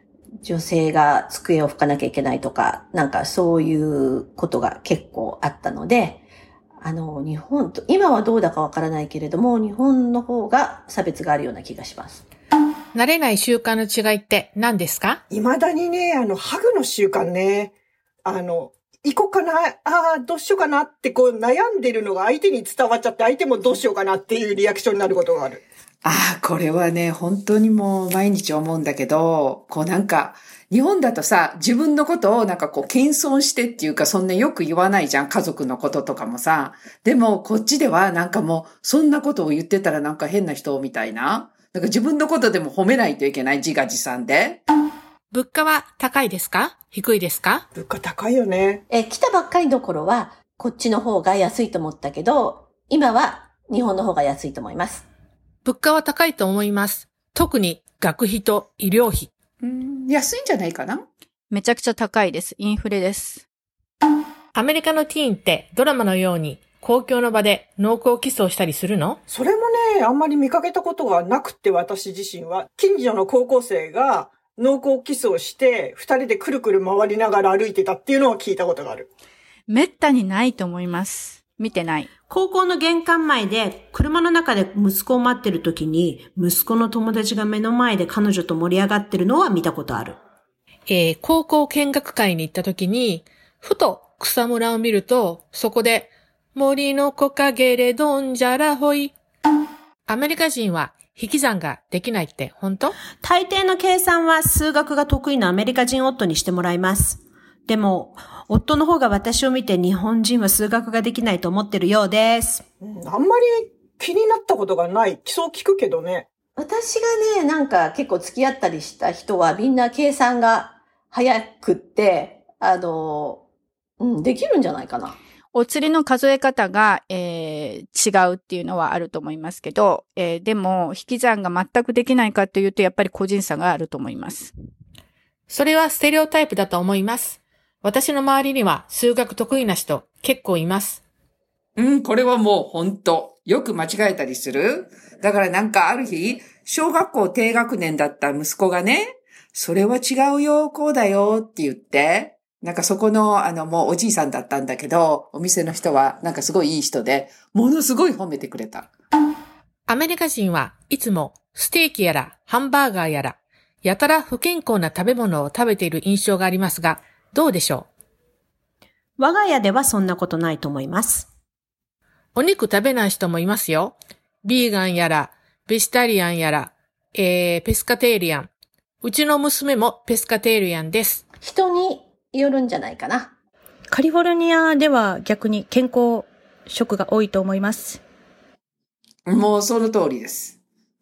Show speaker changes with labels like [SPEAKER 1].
[SPEAKER 1] 女性が机を拭かなきゃいけないとか、なんかそういうことが結構あったので、あの、日本と、今はどうだかわからないけれども、日本の方が差別があるような気がします。
[SPEAKER 2] 慣れない習慣の違いって何ですか
[SPEAKER 3] ー。未だにね、あの、ハグの習慣ね。あの、行こうかな、ああ、どうしようかなってこう悩んでるのが相手に伝わっちゃって、相手もどうしようかなっていうリアクションになることがある。
[SPEAKER 4] ああ、これはね、本当にもう毎日思うんだけど、こうなんか、日本だとさ、自分のことをなんかこう、謙遜してっていうか、そんなよく言わないじゃん、家族のこととかもさ。でも、こっちではなんかもう、そんなことを言ってたらなんか変な人みたいな。なんか自分のことでも褒めないといけない、自画自賛で。
[SPEAKER 2] 物価は高いですか低いですか
[SPEAKER 3] 物価高いよね。
[SPEAKER 1] えー来たばっかりの頃は、こっちの方が安いと思ったけど、今は日本の方が安いと思います。
[SPEAKER 2] 物価は高いと思います。特に学費と医療費。
[SPEAKER 4] うん、安いんじゃないかな
[SPEAKER 5] めちゃくちゃ高いです。インフレです。
[SPEAKER 2] アメリカのティーンってドラマのように公共の場で濃厚キスをしたりするの
[SPEAKER 3] それもね、あんまり見かけたことがなくて、私自身は。近所の高校生が濃厚キスをして、二人でくるくる回りながら歩いてたっていうのは聞いたことがある。
[SPEAKER 5] めったにないと思います。見てない。
[SPEAKER 6] 高校の玄関前で、車の中で息子を待ってる時に、息子の友達が目の前で彼女と盛り上がってるのは見たことある。
[SPEAKER 2] えー高校見学会に行った時に、ふと草むらを見ると、そこで、森の木陰でどんじゃらほい。アメリカ人は引き算ができないって本当
[SPEAKER 6] 大抵の計算は数学が得意なアメリカ人夫にしてもらいます。でも、夫の方が私を見て日本人は数学ができないと思ってるようです。
[SPEAKER 3] うんあんまり気になったことがない。そう聞くけどね。
[SPEAKER 1] 私がね、なんか結構付き合ったりした人はみんな計算が早くって、あの、うん、できるんじゃないかな。
[SPEAKER 5] お釣りの数え方が、えー違うっていうのはあると思いますけど、えーでも、引き算が全くできないかというと、やっぱり個人差があると思います。
[SPEAKER 2] それはステレオタイプだと思います。私の周りには数学得意な人結構います。
[SPEAKER 4] うん、これはもう本当よく間違えたりする。だからなんかある日、小学校低学年だった息子がね、それは違うよ、こうだよって言って、なんかそこの、あの、もうおじいさんだったんだけど、お店の人は、なんかすごいいい人で、ものすごい褒めてくれた。
[SPEAKER 2] アメリカ人はいつもステーキやらハンバーガーやら、やたら不健康な食べ物を食べている印象がありますが、どうでしょう
[SPEAKER 6] 我が家ではそんなことないと思います。
[SPEAKER 2] お肉食べない人もいますよ。ビーガンやら、ベジタリアンやら、えー、ペスカテーリアン。うちの娘もペスカテーリアンです。
[SPEAKER 1] 人によるんじゃないかな。
[SPEAKER 7] カリフォルニアでは逆に健康食が多いと思います。
[SPEAKER 4] もうその通りです。